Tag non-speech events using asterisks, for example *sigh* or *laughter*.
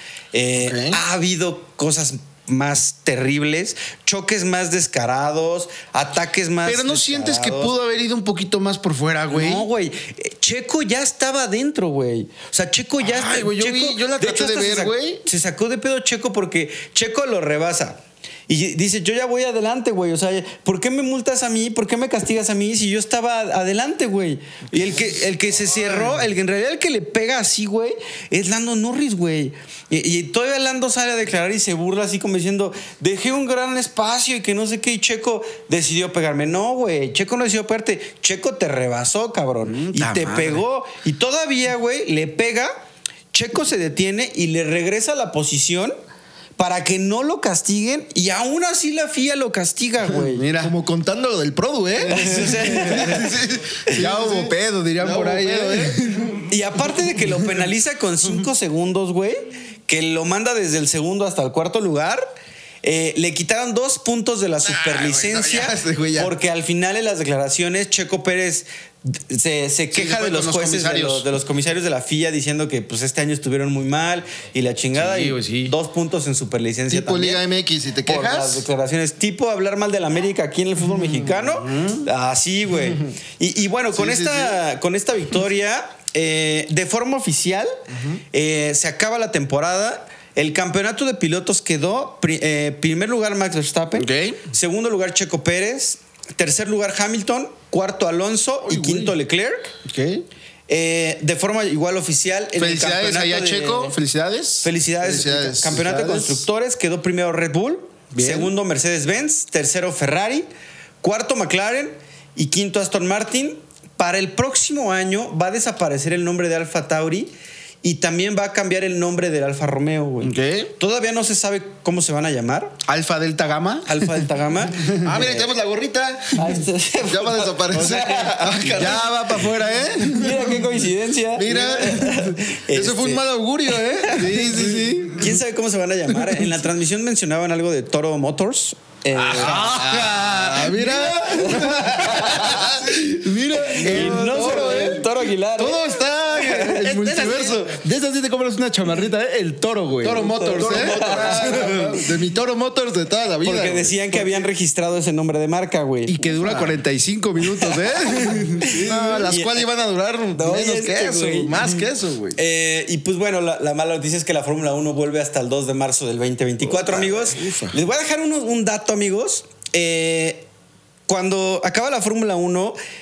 Eh, Ok. Ha habido cosas más terribles, choques más descarados, ataques más. Pero no sientes que descarados. pudo haber ido un poquito más por fuera, güey. Ah, No, güey. Eh, Checo ya estaba adentro, güey. O sea, Checo ya. Ay, güey, yo Checo- vi- yo la traté hecho, de hasta se ver, sac- güey. Se sacó de pedo Checo porque Checo lo rebasa. Y dice, yo ya voy adelante, güey. O sea, ¿por qué me multas a mí? ¿Por qué me castigas a mí si yo estaba ad- adelante, güey? Y el que, el que se cerró, el que en realidad el que le pega así, güey, es Lando Norris, güey. Y, y todavía Lando sale a declarar y se burla así como diciendo, dejé un gran espacio y que no sé qué. Y Checo decidió pegarme. No, güey, Checo no decidió pegarte. Checo te rebasó, cabrón. Y ta te madre. pegó. Y todavía, güey, le pega. Checo se detiene y le regresa a la posición para que no lo castiguen y aún así la FIA lo castiga, güey. *laughs* Mira. Como contando lo del Produ, *laughs* ¿eh? O sea, ya hubo pedo, dirían Ya por hubo ahí. pedo, ¿eh? *laughs* y aparte de que lo penaliza con 5 segundos, güey, que lo manda desde el segundo hasta el cuarto lugar. eh, le quitaron dos puntos de la superlicencia güey, no, ya, este güey ya. porque al final en las declaraciones Checo Pérez d- se, se queja de fue con los los jueces, de comisarios. los, de los comisarios de la FIA diciendo que pues este año estuvieron muy mal y la chingada Sí, y güey, sí. dos puntos en superlicencia Tipo también. Liga MX, si te por las quejas. declaraciones tipo hablar mal de la América aquí en el fútbol mexicano así *laughs* güey y, y bueno con Mm. Sí, sí, esta con esta victoria eh, de forma oficial eh, se acaba la temporada el campeonato de pilotos quedó pri- eh, primer lugar Max Verstappen Ok. segundo lugar Checo Pérez tercer lugar Hamilton cuarto Alonso y quinto Leclerc Ok. Eh, de forma igual oficial en el Felicidades campeonato allá, de- Checo. Felicidades. Felicidades. Campeonato de Felicidades. constructores. Quedó primero Red Bull. Bien. Segundo Mercedes-Benz. Tercero Ferrari. Cuarto McLaren. Y quinto Aston Martin. Para el próximo año va a desaparecer el nombre de Alfa Tauri. Y también va a cambiar el nombre del Alfa Romeo, güey. Ok. Todavía no se sabe cómo se van a llamar. Alfa Delta Gamma. Alfa Delta Gama. *laughs* Ah, este Ah, mira, tenemos la gorrita. Ahí está. Ya *laughs* va a desaparecer. *laughs* Ah, caray. ya va para afuera, ¿eh? Mira qué coincidencia. *laughs* Mira, eso fue Este- un mal augurio, ¿eh? Sí, sí, sí. ¿Quién sabe cómo se van a llamar? En la transmisión mencionaban algo de Toro Motors. Eh, Ah, mira. *laughs* Mira, y el no toro, solo ¿eh? el Toro Aguilar. Todo está en Es- el es multiverso. De esas sí te compras una chamarrita, ¿eh? El toro, güey. Toro Motors, Toro ¿eh? Motors. De mi Toro Motors de toda la vida. Porque güey. decían que habían registrado ese nombre de marca, güey. Y que dura 45 minutos, ¿eh? No, las Y- cuales iban a *laughs* durar menos es que, que eso, güey. más que eso, este güey. Eh, y pues bueno, la, la mala noticia es que la Fórmula 1 vuelve hasta el 2 de marzo del 2024, amigos. Les voy a dejar unos- un dato, amigos. Eh, cuando acaba la Fórmula 1,